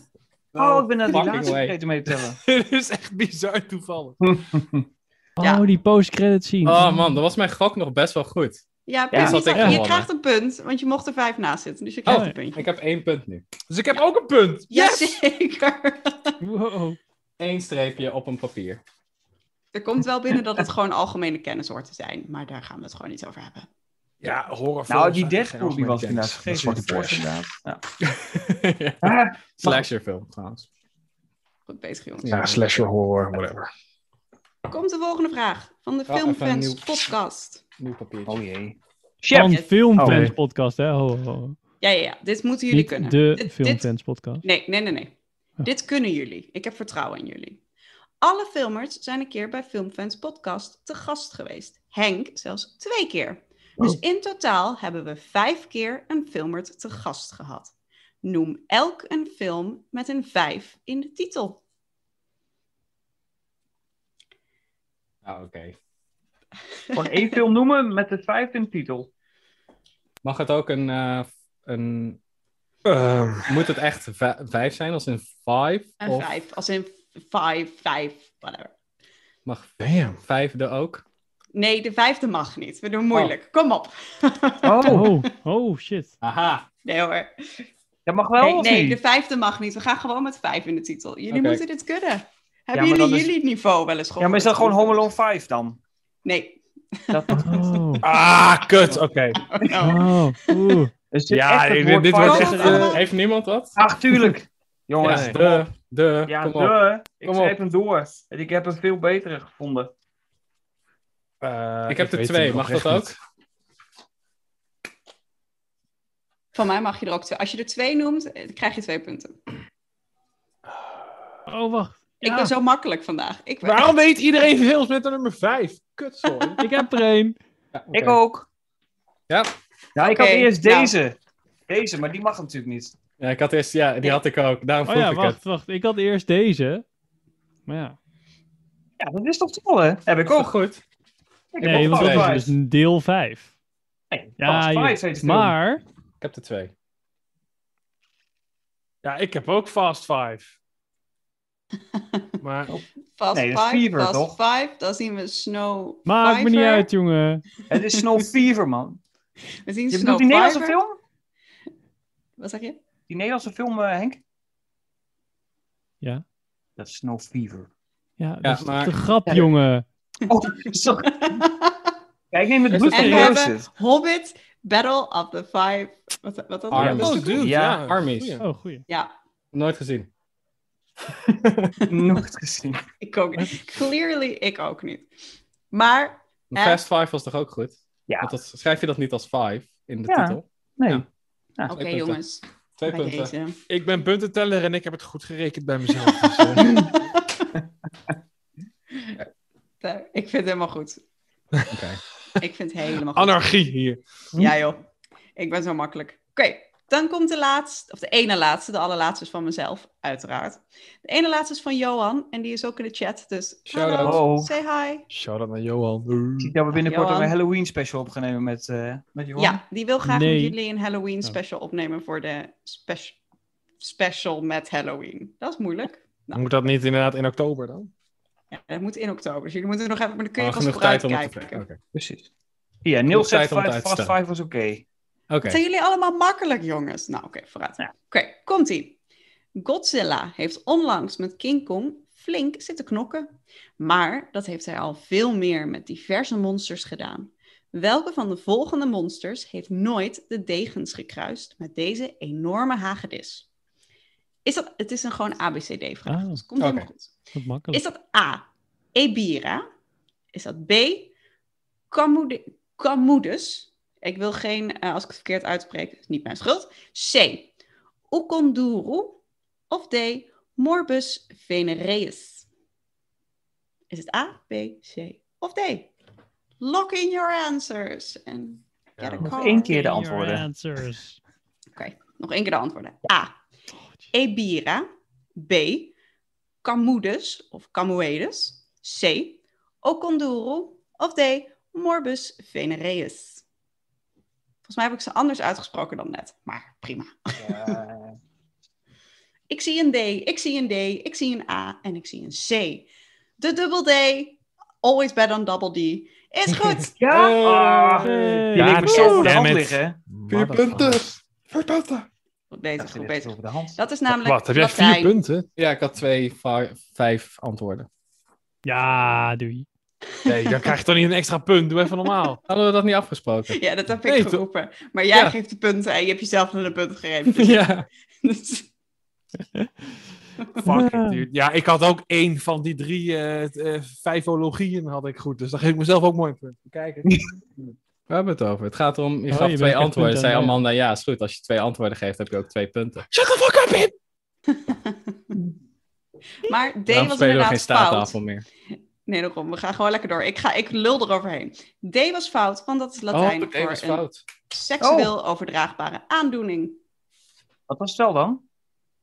Oh, ik ben naar die fucking laatste way. vergeten mee te tellen. Dit is echt bizar toevallig. Ja. Oh, die post-credit scene. Oh man, dan was mijn gok nog best wel goed. Ja, Ja, precies. dat had ik je gewonnen. krijgt een punt, want je mocht er vijf naast zitten. Dus je krijgt Oh. een puntje. Ik heb één punt nu. Dus ik heb ook een punt. Jazeker. Wow. Eén streepje op een papier. Er komt wel binnen dat het gewoon algemene kenniswoorden zijn, maar daar gaan we het gewoon niet over hebben. Ja, horrorfilms. Nou, die zijn geen Deadpool die was algemene inderdaad kennis. vergeten. Dat is Zwarte wel Porsche trash. inderdaad. Ja. Ah. Slasherfilm trouwens. Goed bezig, jongens. Ja, slasher, horror, whatever. Komt de volgende vraag van de Oh, even een Filmfans nieuw- podcast. Nieuw papiertje. Oh jee. Van Yes. Filmfans Oh. podcast, hè? Ho, ho, ho. Ja, ja, ja. Dit moeten jullie Niet kunnen. de Dit- dit- Filmfans podcast. Nee, nee, nee, nee. Dit kunnen jullie. Ik heb vertrouwen in jullie. Alle filmers zijn een keer bij Filmfans Podcast te gast geweest. Henk zelfs twee keer. Dus in totaal hebben we vijf keer een filmert te gast gehad. Noem elk een film met een vijf in de titel. Ah, oké. Gewoon één film noemen met de vijfde in de titel. Mag het ook een... eh, een... Ehm, Moet het echt vij- vijf zijn, als in five? En of vijf, als in vijf, vijf, whatever. mag vijfde ook? Nee, de vijfde mag niet. We doen moeilijk. Kom op. Oh, oh shit. Aha. Nee hoor. Dat mag wel, nee, Oh, of nee, niet? de vijfde mag niet. We gaan gewoon met vijf in de titel. Jullie Oké. moeten dit kunnen. Hebben maar jullie dat is- jullie niveau wel eens gehoord? Ja, maar is dat gewoon Home Alone 5 dan? Nee. Dat, Oh, Ah, kut. Oké. oh, oeh. is dit Ja, echt het dit- woord dit wordt vijf? echt, eh, Heeft niemand wat? Ach, tuurlijk. Jongens, Ja, de, de, ja, kom op. de, ik Kom schreef op. hem door. En ik heb een veel betere gevonden. Eh, Ik heb er weet twee, het mag nog dat echt ook? niet. Van mij mag je er ook twee. Als je er twee noemt, eh, krijg je twee punten. Oh, wacht. Ik Ja, ben zo makkelijk vandaag. Ik ben... Waarom weet iedereen films met de nummer vijf? Kut, sorry. ik heb er één. Ik ook. Ja. Nou, ik Oké, had eerst nou. deze. Deze, maar die mag natuurlijk niet. Ja, ik had eerst, ja, die had ik ook. Daarom Oh vroeg ja, ik wacht, het. wacht. Ik had eerst deze. Maar ja. Ja, dat is toch toll, hè? Heb ik ook. goed. Ik heb Nee, ook want vijf. dat is vijf. dus een deel 5. Nee, Ja, Fast Five joh. heet de film. Maar, Ik heb er twee. Ja, ik heb ook Fast Five. Maar Fast Nee, dat is Five, Fever, Fast toch? Five. Dan zien we Snow maakt me niet Fiver. uit, jongen. Het is Snow Fever, man. We zien Je Snow bedoelt die Nederlandse Fiver. film? Wat zeg je? Die Nederlandse film, eh, Henk? Ja. Dat is Snow Fever. Ja, dat Ja, is toch maar- de grap, Ja. jongen. Oh, sorry. Kijk, neem het bloed En van we hebben Jozef. Hobbit, Battle of the Five... Wat, wat dat Arm. was? oh, dude, Ja, ja, Armies. goeie. Oh, goeie. Ja, Nooit gezien. Nooit gezien. ik ook niet. Clearly, ik ook niet. Maar Maar Eh? Fast Five was toch ook goed? Ja. Want dat, schrijf je dat niet als Five in de Ja. titel? Nee. Ja. oké punten. jongens, Twee bij punten. deze. ik ben puntenteller en ik heb het goed gerekend bij mezelf. dus, eh, Eh, Ik vind het helemaal goed. Oké. Ik vind het helemaal goed. anarchie hier. Ja joh, ik ben zo makkelijk. Oké, dan komt de laatste, of de ene laatste, de allerlaatste is van mezelf, uiteraard. De ene laatste is van Johan en die is ook in de chat, dus Shout-out. hallo, Oh. say hi. Shout out naar Johan. Ik zie dat we binnenkort Johan. ook een Halloween special opgenomen met, eh met Johan. Ja, die wil graag Nee. met jullie een Halloween special opnemen voor de spec- special met Halloween. Dat is moeilijk. Nou, Moet dat niet inderdaad in oktober dan? ja, dat moet in oktober, dus jullie moeten nog even, maar dan kun je Oh, pas genoeg vooruit tijd om het te kijken. kijken. Oké. Precies. Ja, Niels zegt tijd om het Fast uit te Fast stellen. Five was oké. Oké. Zijn jullie allemaal makkelijk, jongens? Nou, oké, vooruit. Ja. Oké, komt-ie. Godzilla heeft onlangs met King Kong flink zitten knokken. Maar dat heeft hij al veel meer met diverse monsters gedaan. Welke van de volgende monsters heeft nooit de degens gekruist met deze enorme hagedis? Is dat, het is een gewoon ABCD-vraag, Ah, dus het komt helemaal oké. goed. Wat makkelijk. Is dat A, Ebira? Is dat B, Camude, Camudes? Ik wil geen, eh, als ik het verkeerd uitspreek, is niet mijn schuld. C, Ukonduru? Of D, Morbus Venereus? Is het A, B, C of D? Lock in your answers. En get a Nog card. één keer de Your antwoorden. answers. Oké, nog één keer de antwoorden. A. Ebira. B. Camudes of Camuedes. C. Oconduro. Of D. Morbus venereus. Volgens mij heb ik ze anders uitgesproken dan net, maar prima. Eh, Ik zie een D, ik zie een D, ik zie een A en ik zie een C. De dubbel D, always better than double D, is goed. ja! Oh. Ah, Hey. die leek me zo voor de damn hand it. liggen. hè? Vier punten. Vier punten. Goed Dat bezig, goed ging echt zo bezig. over de hand. Dat is namelijk Wat, heb jij vier Latijn. punten? Ja, ik had twee, fi- vijf antwoorden. Ja, doei. Nee, dan krijg je toch niet een extra punt. Doe even normaal. Hadden we dat niet afgesproken? Ja, dat heb ik Nee, toch? geroepen. Maar jij Ja. geeft de punten en je hebt jezelf naar de punten gegeven. ja. Dus- Fuck it, dude. Ja, ik had ook één van die drie eh, eh, vijfologieën had ik goed. Dus dan geef ik mezelf ook mooi een punt. Kijk. We hebben het over. Het gaat om, je Oh, gaf je bent twee echt antwoorden. punten Zei aan mij. Amanda, ja, is goed. Als je twee antwoorden geeft, heb je ook twee punten. Shut the fuck up, Pim! maar D Daarom was spelen we geen inderdaad fout. staattafel meer. Nee, daarom. We gaan gewoon lekker door. Ik, ga, ik lul eroverheen. D was fout, want dat is Latijn oh, voor dat is een fout. seksueel overdraagbare aandoening. Wat was het wel dan?